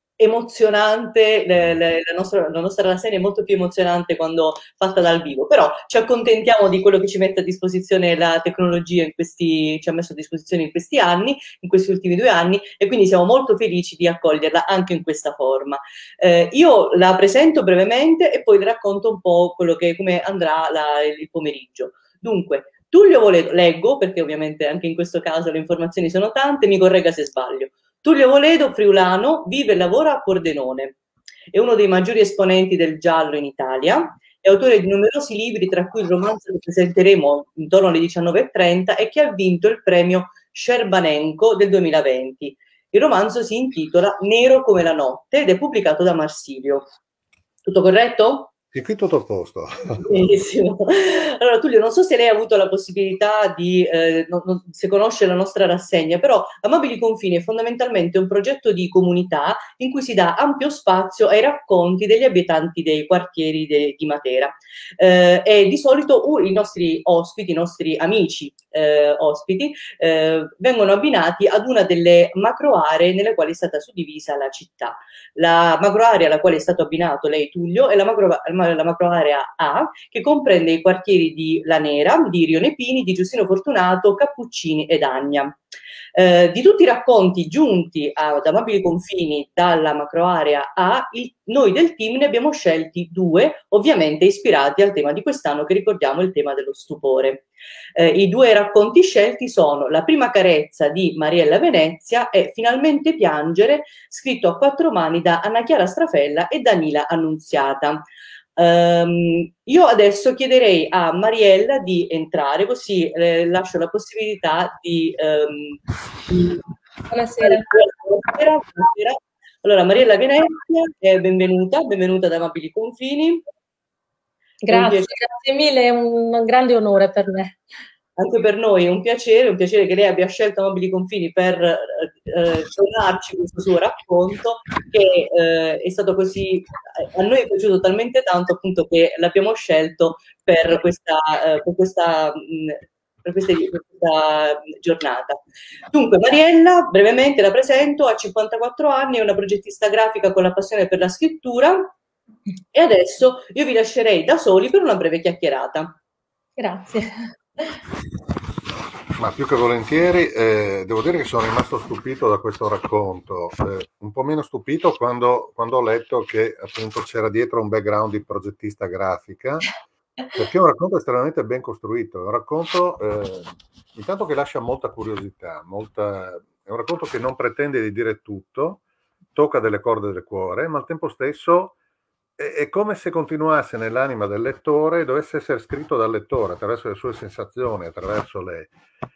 emozionante, le, le, la, nostra, la nostra rassegna è molto più emozionante quando fatta dal vivo, però ci accontentiamo di quello che ci mette a disposizione la tecnologia in questi, ci ha messo a disposizione in questi anni, in questi ultimi due anni e quindi siamo molto felici di accoglierla anche in questa forma. Eh, io la presento brevemente e poi le racconto un po' quello che, come andrà la, il pomeriggio. Dunque, Tullio Voledo, leggo perché ovviamente anche in questo caso le informazioni sono tante, mi corregga se sbaglio. Tullio Voledo, friulano, vive e lavora a Pordenone. È uno dei maggiori esponenti del giallo in Italia, è autore di numerosi libri, tra cui il romanzo che presenteremo intorno alle 19.30 e che ha vinto il premio Scerbanenko del 2020. Il romanzo si intitola Nero come la notte ed è pubblicato da Marsilio. Tutto corretto? E qui tutto a posto. Benissimo. Allora Tullio, non so se lei ha avuto la possibilità di, eh, non, non, se conosce la nostra rassegna, però Amabili Confini è fondamentalmente un progetto di comunità in cui si dà ampio spazio ai racconti degli abitanti dei quartieri de, di Matera. Eh, e di solito uh, i nostri ospiti, i nostri amici eh, ospiti, eh, vengono abbinati ad una delle macro aree nelle quali è stata suddivisa la città. La macro area alla quale è stato abbinato lei Tullio è la macro, la macro area A che comprende i quartieri di Lanera, di Rione Pini, di Giustino Fortunato, Cappuccini ed Agna. Eh, di tutti i racconti giunti ad amabili confini dalla macroarea A, il, noi del team ne abbiamo scelti due, ovviamente ispirati al tema di quest'anno che ricordiamo il tema dello stupore. Eh, I due racconti scelti sono La prima carezza di Mariella Venezia e Finalmente piangere, scritto a quattro mani da Anna Chiara Strafella e Danila Annunziata. Um, io adesso chiederei a Mariella di entrare, così eh, lascio la possibilità di... Um, buonasera. buonasera. Allora, Mariella Venezia, eh, benvenuta, benvenuta ad Amabili Confini. Grazie, grazie mille, è un grande onore per me. Anche per noi è un piacere, un piacere che lei abbia scelto Mobili Confini per eh, eh, donarci questo suo racconto che eh, è stato così, a noi è piaciuto talmente tanto appunto che l'abbiamo scelto per questa, eh, per questa mh, mm, per questa, per questa, giornata. Dunque, Mariella, brevemente la presento, ha 54 anni, è una progettista grafica con la passione per la scrittura e adesso io vi lascerei da soli per una breve chiacchierata. Grazie. Ma più che volentieri, eh, devo dire che sono rimasto stupito da questo racconto, eh, un po' meno stupito quando, quando, ho letto che appunto c'era dietro un background di progettista grafica, perché è un racconto estremamente ben costruito, è un racconto eh, intanto che lascia molta curiosità, molta, è un racconto che non pretende di dire tutto, tocca delle corde del cuore, ma al tempo stesso è come se continuasse nell'anima del lettore e dovesse essere scritto dal lettore attraverso le sue sensazioni, attraverso le...